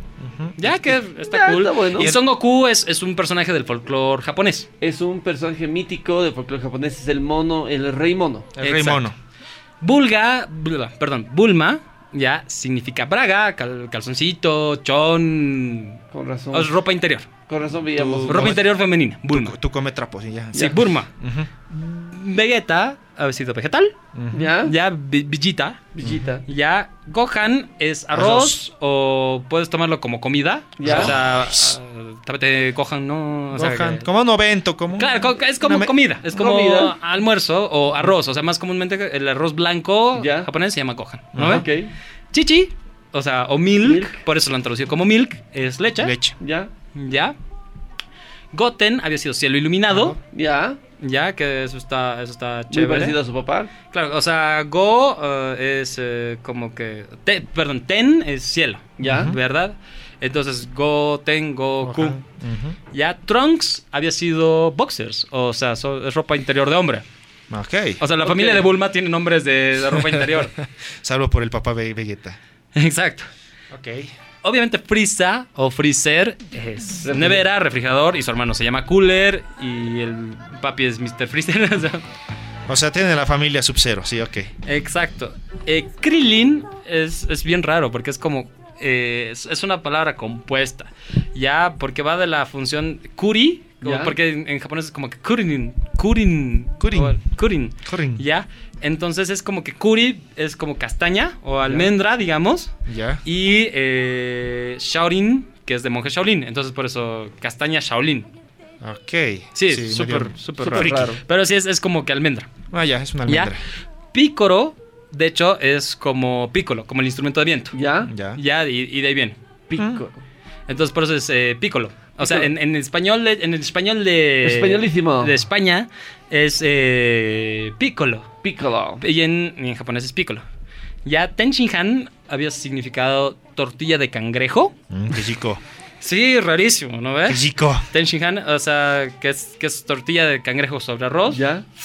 Ya que está Ya, cool. está bueno. Y Son Goku es, es un personaje del folclore japonés. Es un personaje mítico del folclore japonés, es el mono, el rey mono. El rey Exacto. mono. Bulga, bla, perdón, Bulma, ya significa braga, cal- calzoncito, chon, Con razón. o es ropa interior. Con razón veíamos. Tu- Ropa Come- interior femenina, Bulma. Tú come trapos y ya. Sí, Ya. Burma. Ujú. Vegeta, ha sido vegetal. ¿Ya? Ya Vi- Vegeta. Villita. Ya Gohan es arroz, o puedes tomarlo como comida. Ya. O sea, ah, tápate Gohan, ¿no? O sea, Gohan, que- como un ovento, como un- Claro, co- es como una me- comida, es como Comida. almuerzo o arroz, o sea, más comúnmente el arroz blanco Ya. japonés se llama Gohan, ¿no? ¿No? Ok. Chichi, o sea, o milk, Milk. por eso lo han traducido como milk, es leche. Leche. ¿Ya? Ya. Goten había sido cielo iluminado. ¿Ya? Ya, que eso está, eso está Muy chévere. parecido a su papá. Claro, o sea, Go eh, es eh, como que. te- perdón, Ten es cielo. Ya. ¿Verdad? Entonces, Go, Ten, Go, Ku. Gohan. Ujú. Ya, Trunks había sido boxers. O sea, so- es ropa interior de hombre. Ok. O sea, la Ok. familia de Bulma tiene nombres de, de ropa interior. Salvo por el papá Ve- Vegeta. Exacto. Ok. Obviamente, Frieza o Freezer es Refri- nevera, refrigerador. Y su hermano se llama Cooler. Y el papi es Mr. Freezer. o sea. O sea, tiene la familia Sub-Zero, sí, ok. Exacto. Eh, Krillin es, es bien raro porque es como. eh, es, es una palabra compuesta. Ya, porque va de la función kuri. como- Ya. Porque en, en japonés es como que kurinin. Kurin. Kurin. o- kurin. Corrin. Ya. Entonces es como que kuri es como castaña o almendra, digamos. Ya. Y eh, Shaolin, que es de monje Shaolin. Entonces por eso castaña Shaolin. Ok. Sí, medio- es súper, súper Súper raro. raro. Pero sí es, es como que almendra. Ah, ya, es una ¿Ya? almendra. Pícoro, de hecho, es como pícolo, como el instrumento de viento. ¿Ya? Ya. Ah. Ya, y, y de ahí viene. Pico. Entonces, por eso es eh, pícolo. O sea, en, Pícolo. en español, de- en el español de... Españolísimo. De España es eh, pícolo. Piccolo. Y en, y en japonés es pícolo. Ya Tenshinhan había significado tortilla de cangrejo. Mm, qué chico. Sí, rarísimo, ¿no Qué ves? chico. Tenshinhan, o sea, que es, que es tortilla de cangrejo sobre arroz. ¿Ya?